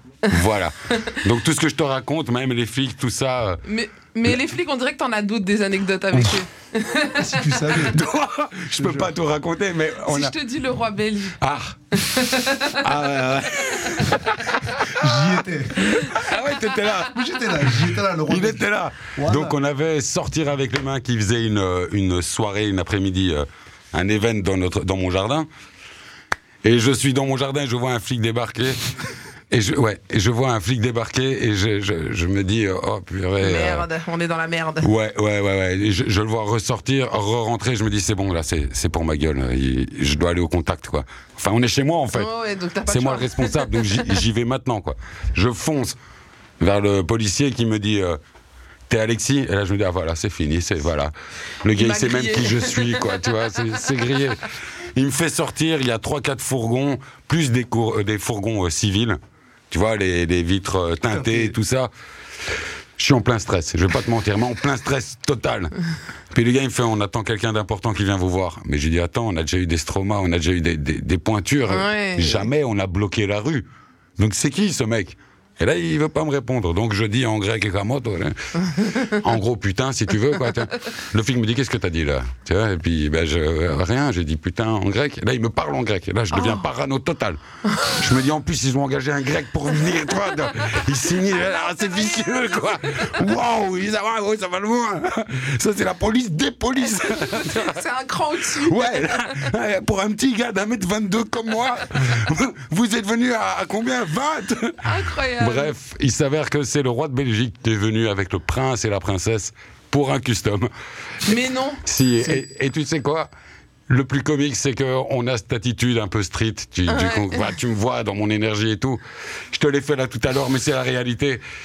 Voilà. Donc, tout ce que je te raconte, même les flics, tout ça. euh, Mais, mais les flics, on dirait que t'en as d'autres des anecdotes avec eux. Si tu savais. je peux pas tout raconter, mais on Si a. je te dis le roi Belge. Ah Ah ouais, ouais. J'y étais. Ah ouais, t'étais là Mais J'étais là, j'étais là, le roi. Il des- était là Voilà. Donc on avait Sortir avec les mains qui faisait une, euh, une soirée, une après-midi, euh, un event dans, notre, dans mon jardin. Et je suis dans mon jardin et je vois un flic débarquer. Et je, ouais, et je vois un flic débarquer et je, je- je me dis, euh, oh purée. euh, Merde, on est dans la merde. Ouais, ouais, ouais, ouais. Et Je, je le vois ressortir, re-rentrer. Je me dis, c'est bon, là, c'est c'est pour ma gueule. Il- je dois aller au contact, quoi. Enfin, on est chez moi, en fait. Oh Ouais, ouais, donc t'as pas C'est le moi choix. le responsable, donc j'y j'y vais maintenant, quoi. Je fonce vers le policier qui me dit. euh, T'es Alexis Et là, je me dis, ah voilà, c'est fini, c'est voilà. Le Il gars, m'a il sait même grillé. qui je suis, quoi, tu vois, c'est c'est grillé. Il me fait sortir, il y a 3-4 fourgons, plus des, cour- euh, des fourgons euh, civils, tu vois, les, les vitres euh, teintées, et tout ça. Je suis en plein stress, je vais pas te mentir, mais en plein stress total. Puis le gars, il me fait, on attend quelqu'un d'important qui vient vous voir. Mais j'ai dit, attends, on a déjà eu des stromas, on a déjà eu des, des- des pointures. Ouais. Jamais on a bloqué la rue. Donc c'est qui ce mec Et là, il veut pas me répondre. Donc je dis en grec et en gros, putain, si tu veux, quoi. tu vois. Le flic me dit, qu'est-ce que t'as dit là Tu vois, Et puis, ben, je, euh, rien, j'ai dit putain en grec. Là, il me parle en grec. Et là, je deviens parano total. Je me dis, en plus, ils ont engagé un grec pour venir, toi. Ils signent, ah, c'est vicieux, quoi. Waouh, ils- ah, ouais, ça va le loin. Ça, c'est la police des polices. C'est un cran au-dessus. Ouais, là, pour un petit gars d'un mètre 22 comme moi, vous êtes venu à, à combien 20 Incroyable. Bref, il s'avère que c'est le roi de Belgique qui est venu avec le prince et la princesse pour un custom. Mais non. Si, et, et tu sais quoi le plus comique, c'est qu'on a cette attitude un peu street. Tu, tu Ouais. con- voilà, tu me vois dans mon énergie et tout. Je te l'ai fait là tout à l'heure, mais c'est la réalité.